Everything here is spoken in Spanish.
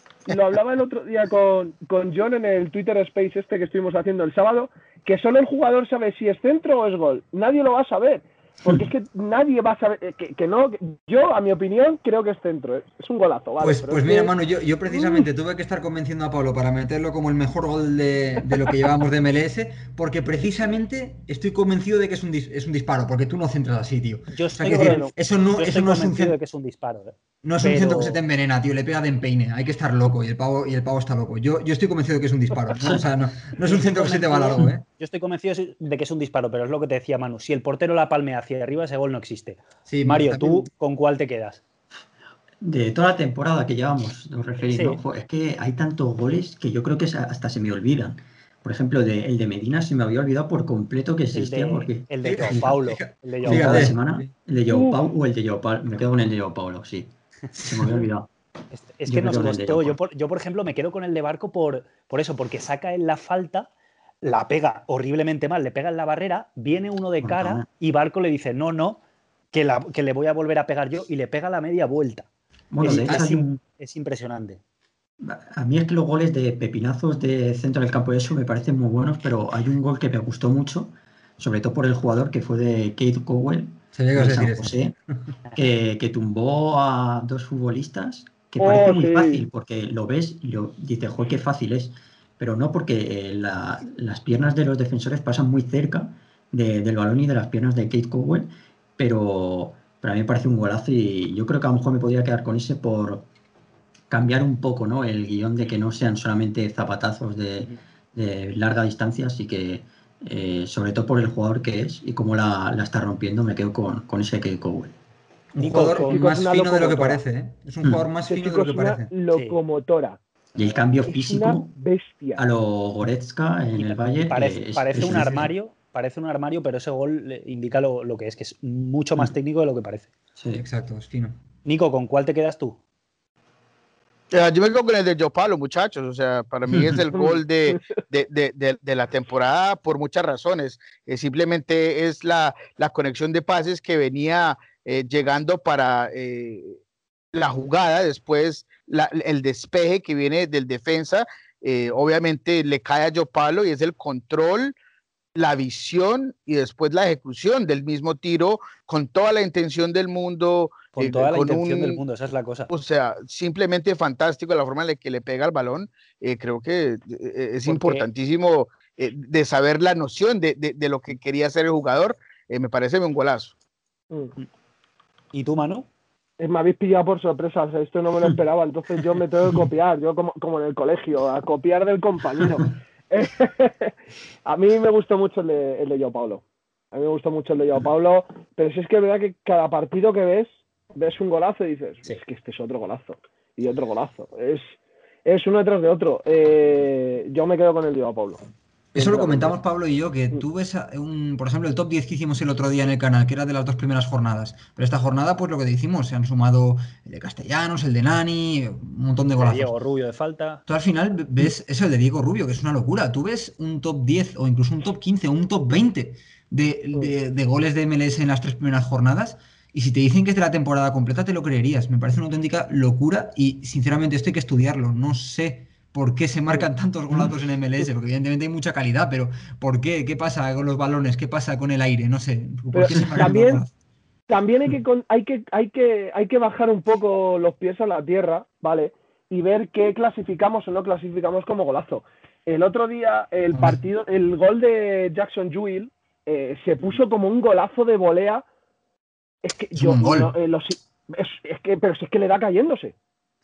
lo hablaba el otro día con, con, John en el Twitter Space este que estuvimos haciendo el sábado que solo el jugador sabe si es centro o es gol. Nadie lo va a saber. Porque es que nadie va a saber eh, que, que no. Yo, a mi opinión, creo que es centro. eh. Es un golazo, ¿vale? Pues, pues es mira, que- Manu, yo, yo precisamente tuve que estar convenciendo a Pablo para meterlo como el mejor gol de, de lo que llevamos de MLS, porque precisamente estoy convencido de que es un, dis- es un disparo, porque tú no centras así, tío. Yo O sea, estoy, que decir, eso no, yo eso estoy no es un convencido centro. de que es un disparo. ¿eh? No es un centro que se te envenena, tío, le pega de empeine, hay que estar loco y el pavo, y el pavo está loco. Yo, yo estoy convencido de que es un disparo, ¿no? O sea, no, no es un centro que se te va largo, ¿eh? Yo estoy convencido de que es un disparo, pero es lo que te decía Manu. Si el portero la palmea hacia arriba, ese gol no existe. Sí, Mario, también- ¿tú con cuál te quedas? De toda la temporada que llevamos, os referís, Sí. ¿no? Jo, Es que hay tantos goles que yo creo que hasta se me olvidan. Por ejemplo, de- el de Medina se me había olvidado por completo que El existía de, porque el de Joao Paulo. El de Joao. Paulo. semana, el de Joao Uf. Pau o el de Joao Paulo. Me quedo con el de Joao Paulo, sí. Se me había olvidado. Es, que nos costó. Yo por, yo, por ejemplo, me quedo con el de Barco por, por eso, porque saca en la falta, la pega horriblemente mal, le pega en la barrera, viene uno de cara y Barco le dice, no, no, que, la, que le voy a volver a pegar yo y le pega la media vuelta. Bueno, es, de hecho es un- impresionante. A mí es que los goles de pepinazos de centro del campo y eso me parecen muy buenos, pero hay un gol que me gustó mucho, sobre todo por el jugador que fue de Kate Cowell, de a San. José, que, que tumbó a dos futbolistas, que Oh, parece muy sí. fácil, porque lo ves y lo, dices, joder, qué fácil es, pero no porque eh, la- las piernas de los defensores pasan muy cerca de- del balón y de las piernas de Kate Cowell, pero, pero a mí me parece un golazo y yo creo que a lo mejor me podría quedar con ese por cambiar un poco ¿no? el guion de que no sean solamente zapatazos de, de larga distancia, así que eh, sobre todo por el jugador que es y cómo la, la está rompiendo, me quedo con, con ese Kate Cowell. Un Nico, jugador más fino de lo que parece, ¿eh? Es un Mm. jugador más fino de lo es que una parece. locomotora. Y el cambio Es físico bestia. a lo Goretzka en Y el parece eh, es- parece es un armario, parece un armario, pero ese gol le indica lo, lo que es, que es mucho más Mm. técnico de lo que parece. Sí. Exacto, es fino. Nico, ¿con cuál te quedas tú? Yo me quedo con el de Joe Palo, muchachos. O sea, para mí es el gol de, de, de- de- la temporada por muchas razones. Eh, simplemente es la, la conexión de pases que venía eh, llegando para eh, la jugada, después la- el despeje que viene del defensa. eh, obviamente le cae a Joe Palo y es el control, la visión y después la ejecución del mismo tiro con toda la intención del mundo. Con eh, toda la con intención del un- mundo, esa es la cosa. o sea, simplemente fantástico la forma en la que le pega el balón. eh, creo que eh, es Porque- importantísimo eh, de saber la noción de, de- de lo que quería hacer el jugador. eh, me parece un golazo. Mm. ¿Y tú, Manu? Me habéis pillado por sorpresa, o sea, esto no me lo esperaba, entonces yo me tengo que copiar, yo como, como en el colegio, a copiar del compañero. a mí me gustó mucho el de, el de Joao Paulo. A mí me gustó mucho el de Joao Paulo, pero si es que es verdad que cada partido que ves, ves un golazo y dices, Sí. es que este es otro golazo, y otro golazo. Es, es uno detrás de otro. Eh, yo me quedo con el de Joao Paulo. Eso lo comentamos Pablo y yo, que tú ves, un, por ejemplo, el top 10 que hicimos el otro día en el canal, que era de las dos primeras jornadas. Pero esta jornada, pues lo que decimos, se han sumado el de Castellanos, el de Nani, un montón de golazos. Diego Rubio de falta. Tú al final ve- ves eso el de Diego Rubio, que es una locura. Tú ves un top 10 o incluso un top 15 o un top 20 de, de- de goles de MLS en las tres primeras jornadas. Y si te dicen que es de la temporada completa, te lo creerías. Me parece una auténtica locura y sinceramente esto hay que estudiarlo. No sé por qué se marcan tantos golazos en MLS, porque evidentemente hay mucha calidad, pero ¿por qué? ¿Qué pasa con los balones? ¿Qué pasa con el aire? No sé. ¿Por Pero qué se marcan también- golazos? también hay que, hay, que, hay, que, hay que bajar un poco los pies a la tierra, ¿vale? Y ver qué clasificamos o no clasificamos como golazo. El otro día, el partido, el gol de Jackson Jewell eh, se puso como un golazo de volea. Es que Es yo. un gol. no, eh, los- es, es que, pero si es que le da cayéndose.